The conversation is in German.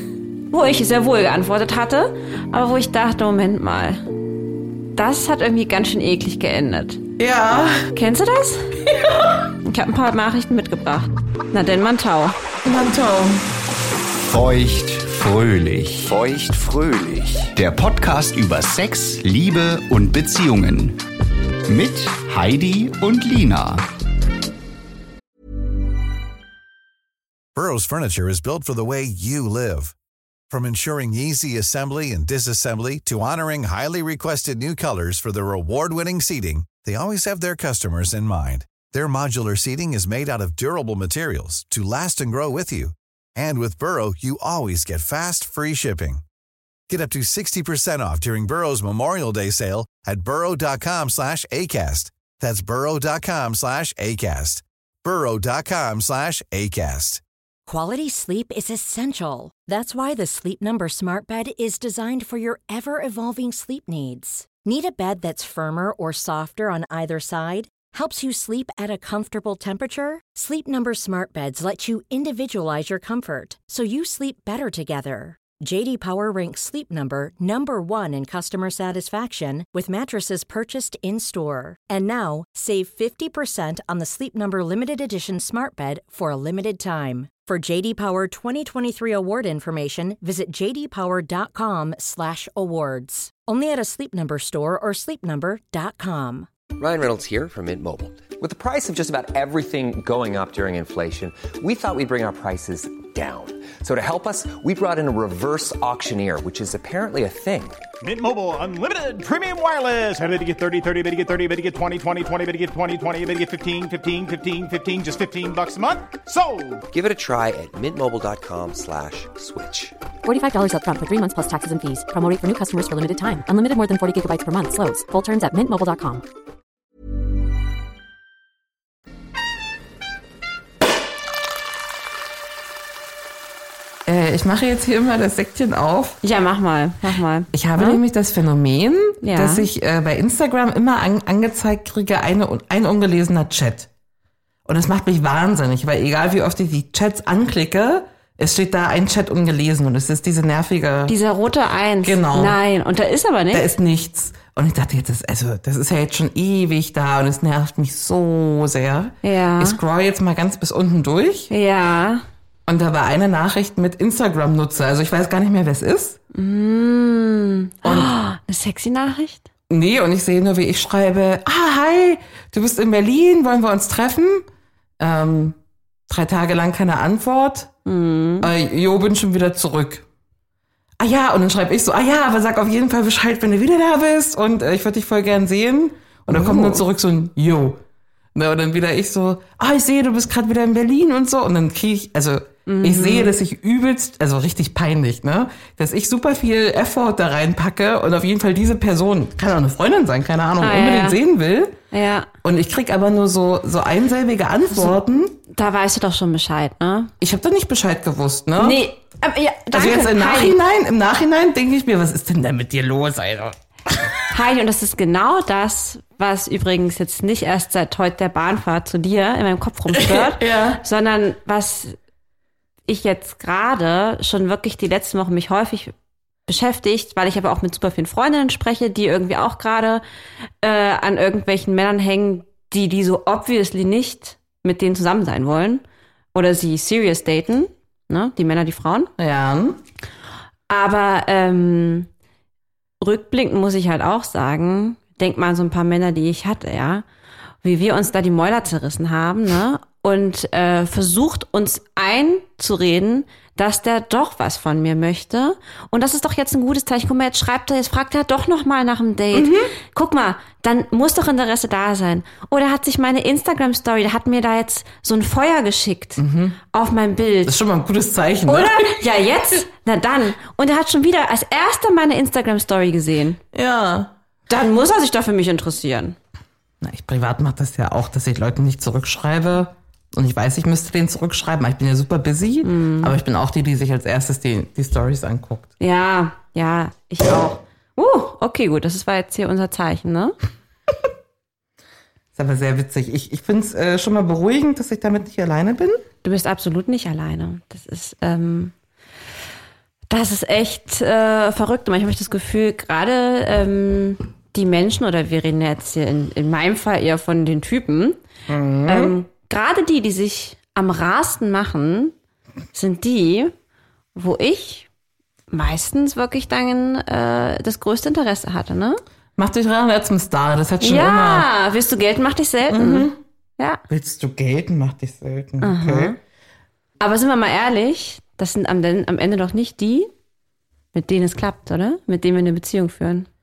wo ich sehr wohl geantwortet hatte, aber wo ich dachte, Moment mal, das hat irgendwie ganz schön eklig geendet. Ja. Kennst du das? Ich habe ein paar Nachrichten mitgebracht. Na denn, Mantau. Mantau. Feucht fröhlich. Feucht fröhlich. Der Podcast über Sex, Liebe und Beziehungen. Mit Heidi und Lina. Burrow's furniture is built for the way you live. From ensuring easy assembly and disassembly to honoring highly requested new colors for their award-winning seating, they always have their customers in mind. Their modular seating is made out of durable materials to last and grow with you. And with Burrow, you always get fast, free shipping. Get up to 60% off during Burrow's Memorial Day sale at burrow.com slash ACAST. That's burrow.com slash ACAST. burrow.com slash ACAST. Quality sleep is essential. That's why the Sleep Number Smart Bed is designed for your ever evolving sleep needs. Need a bed that's firmer or softer on either side? Helps you sleep at a comfortable temperature? Sleep Number Smart Beds let you individualize your comfort so you sleep better together. JD Power ranks Sleep Number number 1 in customer satisfaction with mattresses purchased in-store. And now, save 50% on the Sleep Number limited edition Smart Bed for a limited time. For JD Power 2023 award information, visit jdpower.com/awards. Only at a Sleep Number store or sleepnumber.com. Ryan Reynolds here from Mint Mobile. With the price of just about everything going up during inflation, we thought we'd bring our prices down. So to help us, we brought in a reverse auctioneer, which is apparently a thing. Mint Mobile unlimited premium wireless. Ready to get 30, 30, bit to get 30, bit to get 20, 20, 20, bit to get 20, 20, bit to get 15, 15, 15, 15 just 15 bucks a month. So, Give it a try at mintmobile.com slash switch. $45 up front for three months plus taxes and fees. Promo rate for new customers for limited time. Unlimited more than 40 gigabytes per month. Slows. Full terms at mintmobile.com. Äh, ich mache jetzt hier immer das Säckchen auf. Ja, mach mal, mach mal. Ich habe nämlich das Phänomen, Ja. dass ich äh, bei Instagram immer an, angezeigt kriege, eine, un- ein ungelesener Chat. Und das macht mich wahnsinnig, weil egal wie oft ich die Chats anklicke, es steht da ein Chat ungelesen und es ist diese nervige, Dieser rote Eins. Genau. Nein, und da ist aber da nichts. ist nichts. Und ich dachte jetzt, das, also, das ist ja jetzt schon ewig da und es nervt mich so sehr. Ja. Ich scroll jetzt mal ganz bis unten durch Ja. und da war eine Nachricht mit Instagram-Nutzer. Also ich weiß gar nicht mehr, wer es ist. Eine sexy Nachricht? Nee, und ich sehe nur, wie ich schreibe, ah, hi, du bist in Berlin, wollen wir uns treffen? Ähm, drei Tage lang keine Antwort. Mhm. Äh, jo, bin schon wieder zurück. Ah ja, und dann schreibe ich so, ah ja, aber sag auf jeden Fall Bescheid, wenn du wieder da bist und äh, ich würde dich voll gern sehen. Und dann kommt Oh. nur zurück so ein Jo. Na, und dann wieder ich so, ah, ich sehe, du bist gerade wieder in Berlin und so. Und dann kriege ich, also Mhm. ich sehe, dass ich übelst, also richtig peinlich, ne? Dass ich super viel Effort da reinpacke und auf jeden Fall diese Person, kann auch eine Freundin sein, keine Ahnung, Ah, unbedingt ja. sehen will. Ja. Und ich krieg aber nur so, so einsilbige Antworten. Da weißt du doch schon Bescheid, ne? Ich habe da nicht Bescheid gewusst, ne? Nee. Aber ja, Also danke. jetzt im Heidi. Nachhinein, im Nachhinein denke ich mir, was ist denn da mit dir los, Alter? Heidi, und das ist genau das, was übrigens jetzt nicht erst seit heute der Bahnfahrt zu dir in meinem Kopf rumstört, Ja. sondern was ich jetzt gerade schon wirklich die letzten Wochen mich häufig beschäftigt, weil ich aber auch mit super vielen Freundinnen spreche, die irgendwie auch gerade äh, an irgendwelchen Männern hängen, die die so obviously nicht mit denen zusammen sein wollen oder sie serious daten, ne? Die Männer, die Frauen. Ja. Aber ähm, rückblickend muss ich halt auch sagen, denk mal an so ein paar Männer, die ich hatte, ja, wie wir uns da die Mäuler zerrissen haben, ne? Und äh, versucht uns einzureden, dass der doch was von mir möchte. Und das ist doch jetzt ein gutes Zeichen. Guck mal, jetzt schreibt er, jetzt fragt er doch noch mal nach dem Date. Guck mal, dann muss doch Interesse da sein. Oder hat sich meine Instagram-Story, der hat mir da jetzt so ein Feuer geschickt auf mein Bild. Das ist schon mal ein gutes Zeichen, Oder? ne? Ja, jetzt? Na dann. Und er hat schon wieder als erster meine Instagram-Story gesehen. Ja. Dann muss er sich doch für mich interessieren. Na, ich privat mache das ja auch, dass ich Leuten nicht zurückschreibe. Und ich weiß, ich müsste den zurückschreiben. Ich bin ja super busy, Mhm. aber ich bin auch die, die sich als erstes die, die Stories anguckt. Ja, ja, ich auch. Uh, okay, gut, das war jetzt hier unser Zeichen, ne? Ist aber sehr witzig. Ich, ich finde es äh, schon mal beruhigend, dass ich damit nicht alleine bin. Du bist absolut nicht alleine. Das ist, ähm, das ist echt äh, verrückt. Manchmal habe ich das Gefühl, gerade ähm, die Menschen, oder wir reden jetzt hier in, in meinem Fall eher von den Typen, Mhm. ähm, gerade die, die sich am rasten machen, sind die, wo ich meistens wirklich dann äh, das größte Interesse hatte, ne? Mach dich ran zum Star, das hat schon immer. Mhm. Ja, willst du Geld, mach dich selten. Ja. Willst du gelten, mach dich selten. Okay. Aber sind wir mal ehrlich, das sind am, den- am Ende doch nicht die, mit denen es klappt, oder? Mit denen wir eine Beziehung führen.